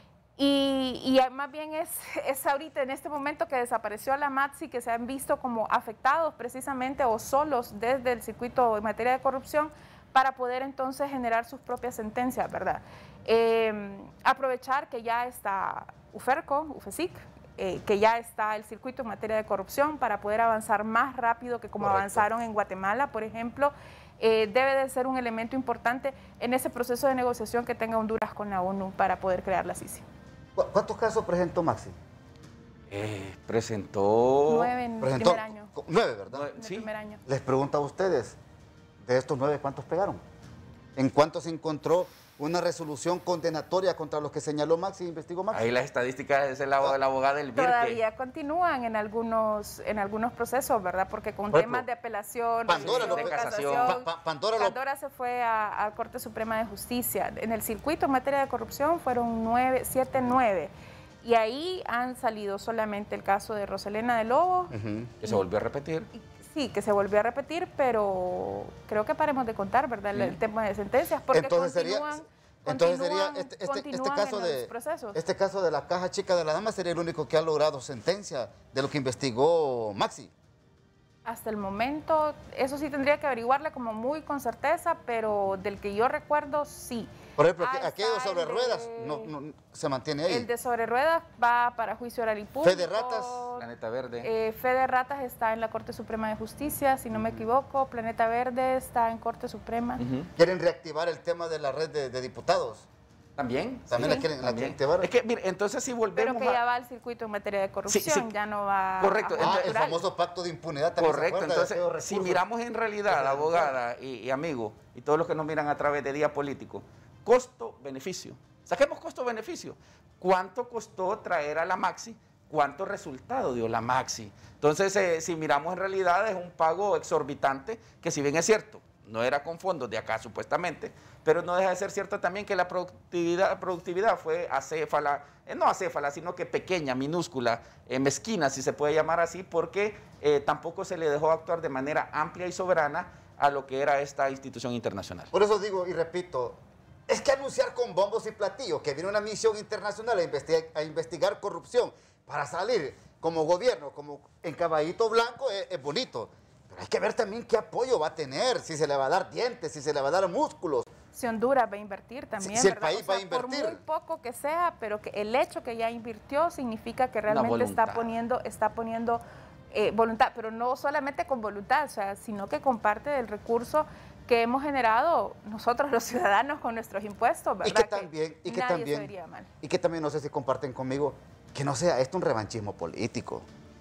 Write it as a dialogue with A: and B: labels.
A: Y, más bien es, es ahorita, en este momento que desapareció la MATSI, que se han visto como afectados precisamente o solos desde el circuito en materia de corrupción para poder entonces generar sus propias sentencias, ¿verdad? Em, aprovechar que ya está UFERCO, UFESIC, eh, que ya está el circuito en materia de corrupción para poder avanzar más rápido que como avanzaron en Guatemala, por ejemplo, eh, debe de ser un elemento importante en ese proceso de negociación que tenga Honduras con la ONU para poder crear la CICI.
B: ¿Cuántos casos presentó Maxi?
C: Eh, presentó...
A: Nueve en el primer año.
B: Nueve, ¿verdad?
A: sí. primer año.
B: Les pregunto a ustedes, de estos nueve, ¿cuántos pegaron? ¿En cuántos se encontró una resolución condenatoria contra los que señaló Maxi, investigó Maxi.
C: Ahí las estadísticas es el, abogado del BIRTE.
A: Todavía continúan en algunos, en algunos procesos, ¿verdad? Porque con temas de apelación,
B: Pandora,
A: de casación, Pandora, se fue a, Corte Suprema de Justicia. En el circuito en materia de corrupción fueron nueve, siete, nueve. Y ahí han salido solamente el caso de Roselena de Lobo.
C: Que se volvió a repetir.
A: Sí, que se volvió a repetir, pero creo que paremos de contar, ¿verdad? El, tema de sentencias, porque entonces sería, entonces sería este, este, este caso de
B: este caso de la caja chica de la dama sería el único que ha logrado sentencia de lo que investigó Maxi.
A: Hasta el momento, eso sí tendría que averiguarle como muy con certeza, pero del que yo recuerdo, sí.
B: Por ejemplo, ah, aquello sobre ruedas no, se mantiene ahí.
A: El de sobre ruedas va para juicio oral y público.
B: Fede Ratas.
C: Planeta Verde.
A: Eh, Fede Ratas está en la Corte Suprema de Justicia, si no me equivoco. Planeta Verde está en Corte Suprema.
B: ¿Quieren reactivar el tema de la red de diputados?
C: También.
B: También la quieren, activar.
C: Es que, mire, entonces si volvemos.
A: Pero que ya va al circuito en materia de corrupción, ya no va.
C: Correcto.
B: Ah, el famoso pacto de impunidad también.
C: Correcto. entonces, si miramos en realidad, abogada y, y amigo, y todos los que nos miran a través de Día Político, costo-beneficio. Saquemos costo-beneficio. ¿Cuánto costó traer a la Maxi? ¿Cuánto resultado dio la Maxi? Entonces, eh, si miramos en realidad, es un pago exorbitante, que si bien es cierto, no era con fondos de acá supuestamente, pero no deja de ser cierto también que la productividad, fue acéfala, eh, no acéfala, sino que pequeña, minúscula, eh, mezquina, si se puede llamar así, porque eh, tampoco se le dejó actuar de manera amplia y soberana a lo que era esta institución internacional.
B: Por eso digo y repito, es que anunciar con bombos y platillos que viene una misión internacional a investigar, corrupción para salir como gobierno, como en caballito blanco, es bonito. Pero hay que ver también qué apoyo va a tener, si se le va a dar dientes, si se le va a dar músculos,
A: si Honduras va a invertir también.
B: Si, el país va a invertir.
A: Por muy poco que sea, pero que el hecho que ya invirtió significa que realmente está poniendo, está poniendo eh, voluntad, pero no solamente con voluntad, o sea, sino que comparte del recurso que hemos generado nosotros los ciudadanos con nuestros impuestos, ¿verdad?
B: Y que también, y que también, y que también no sé si comparten conmigo, que no sea esto un revanchismo político,